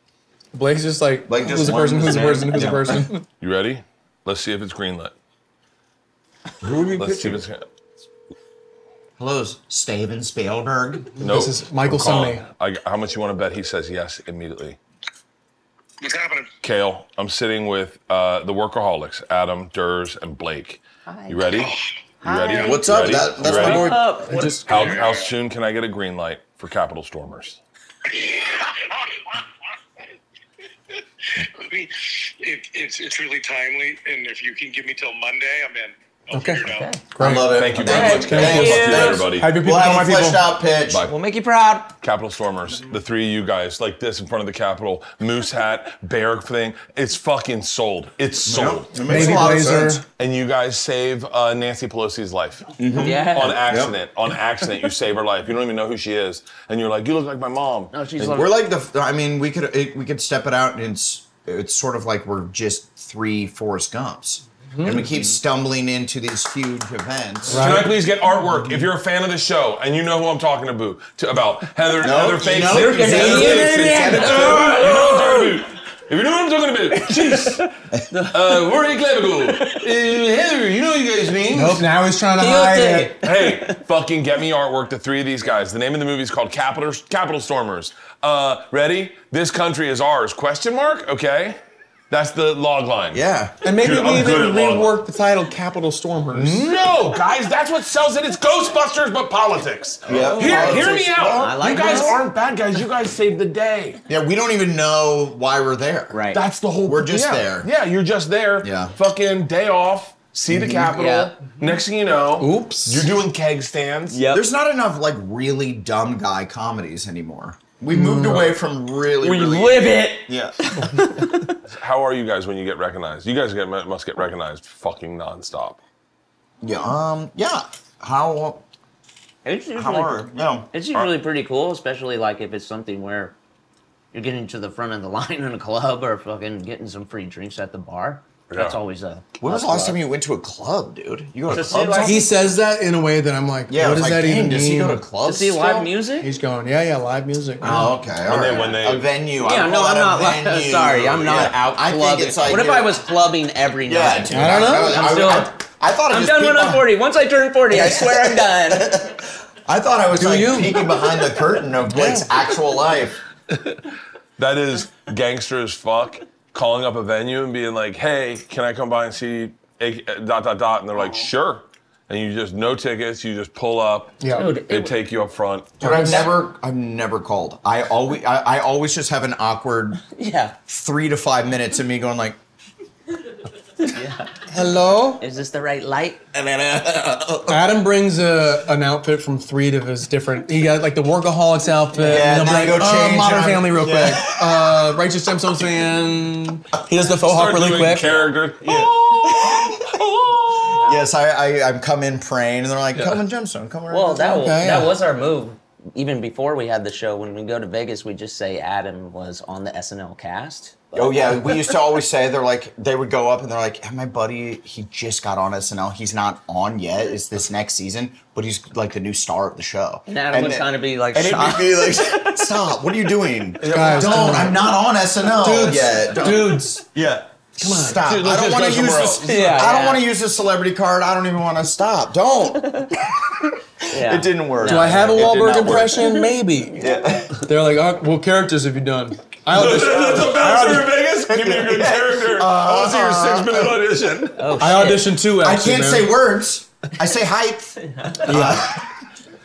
Blake's just like, Like, who's just the person? one Who's the name. person? Who's the Yeah. person? You ready? Let's see if it's greenlit. Let's see if it's. Hello, Steven Spielberg. Nope. This is Michael I'm calling. Sony. I, how much you want to bet he says yes immediately? What's happening? Kale, I'm sitting with uh, the workaholics, Adam, Durs, and Blake. You ready? You ready? Hi. What's You up? ready? That- You that's my ready? boy. Up. I just, How, how soon can I get a green light for Capital Stormers? I mean, it, it's it's really timely, and if you can give me till Monday, I'm in. I'll Okay. figure it out. I Great. love it. Thank you very much, Kale. Thank Good luck you. to everybody. Have your people We'll call have my a fleshed people. out pitch. Bye. We'll make you proud. Capitol Stormers, the three of you guys, like this in front of the Capitol, moose hat, bear thing. It's fucking sold. It's sold. It makes Navy a lot of blazer. sense. And you guys save uh, Nancy Pelosi's life. Mm-hmm. Yeah. on accident. On accident, you save her life. You don't even know who she is, and you're like, "You look like my mom." No, she's And- like- We're like the. I mean, we could it, we could step it out, and it's it's sort of like we're just three Forrest Gumps. and we keep stumbling into these huge events. Can I please get artwork? If you're a fan of the show and you know who I'm talking about, to, about Heather, No, Heather you Fakes, know Heather who you're Fakes, Heather talking Fakes, about. Heather Fakes, you know who I'm talking about. If you know what I'm talking about, jeez. Uh, Rory Clavicle. Uh, Heather, you know what you guys mean. Nope, now he's trying to hide it. Hey, fucking get me artwork to three of these guys. The name of the movie is called Capital, Capital Stormers. Uh, ready? This country is ours, question mark? Okay. That's the log line. Yeah. And maybe Dude, we I'm even good at law. rework the title Capital Stormers. Mm-hmm. No, guys, that's what sells it. It's Ghostbusters, but politics. Yeah, hear, hear me politics. out. I like you guys this. aren't bad guys. You guys saved the day. Yeah, we don't even know why we're there. Right. That's the whole. We're just yeah. there. Yeah, you're just there. Yeah. Fucking day off. See the Capitol. Yeah. Next thing you know, Oops. you're doing keg stands. Yep. There's not enough like really dumb guy comedies anymore. We moved away from really we really live it. Yeah. How are you guys when you get recognized? You guys get must get recognized fucking nonstop. Yeah. Um yeah. How It's usually, how are no. it's usually pretty cool, especially like if it's something where you're getting to the front of the line in a club or fucking getting some free drinks at the bar. That's Yeah. always a. When was the last time you went to a club, dude? You go to To see, clubs? like- He says that in a way that I'm like, yeah, I what was does like, that "Dang, even mean? does he go to clubs? Does he still?" live music? He's going, yeah, yeah, live music. Oh, okay. all When they- right. when they- a venue. I Yeah, no, call I'm it a not. like- venue. sorry, I'm not Yeah. out I clubbing. think it's like what if you're- I was clubbing every Yeah, night? dude, I don't know. I, I'm still- I, I thought it I'm was done when peeking- I'm 40. Once I turn 40, I swear I'm done. I thought I was like you? peeking behind the curtain of Blake's actual life. That is gangster as fuck. Calling up a venue and being like, "Hey, can I come by and see a- dot dot dot?" And they're like, "Sure." And you just no tickets. You just pull up. Yeah. Dude, They take you up front. But I've never, I've never called. I always, I, I always just have an awkward yeah. three to five minutes of me going like, Hello? Is this the right light? Adam brings a, an outfit from three of his different. He got like the workaholics outfit. Yeah, then and I'm I like, go "Uh, change Modern and I'm- Family real yeah. quick. Uh, Righteous Gemstones fan. He does the faux hop Start really doing quick. Character. Oh, Yeah. yes, I, I, I'm come in praying, and they're like, Kelvin Gemstone, come around. Well, that Okay, that yeah. was our move. Even before we had the show, when we go to Vegas, we just say Adam was on the SNL cast. Oh yeah, we used to always say they're like they would go up and they're like, hey, my buddy, he just got on SNL. He's not on yet. It's this next season, but he's like the new star of the show. And Adam was then- trying to be like, And shocked. it'd be like, stop! What are you doing? Guys, don't! come on. I'm not on SNL Dudes, yet. Oh, Don't- dudes. Yeah. Come on. Stop. Dude, I let's don't just want to go use somewhere this. else. Yeah, I don't yeah. want to use this celebrity card. I don't even want to stop. Don't. Yeah. It didn't work. Do I have a It did Wahlberg not work. impression? Maybe. They're like, oh, what characters have you done? I That's a auditioned, bouncer in Vegas. Give me a good character. I want to see your six-minute audition. Oh, I shit. auditioned too, I actually. can't man. say words. I say hype.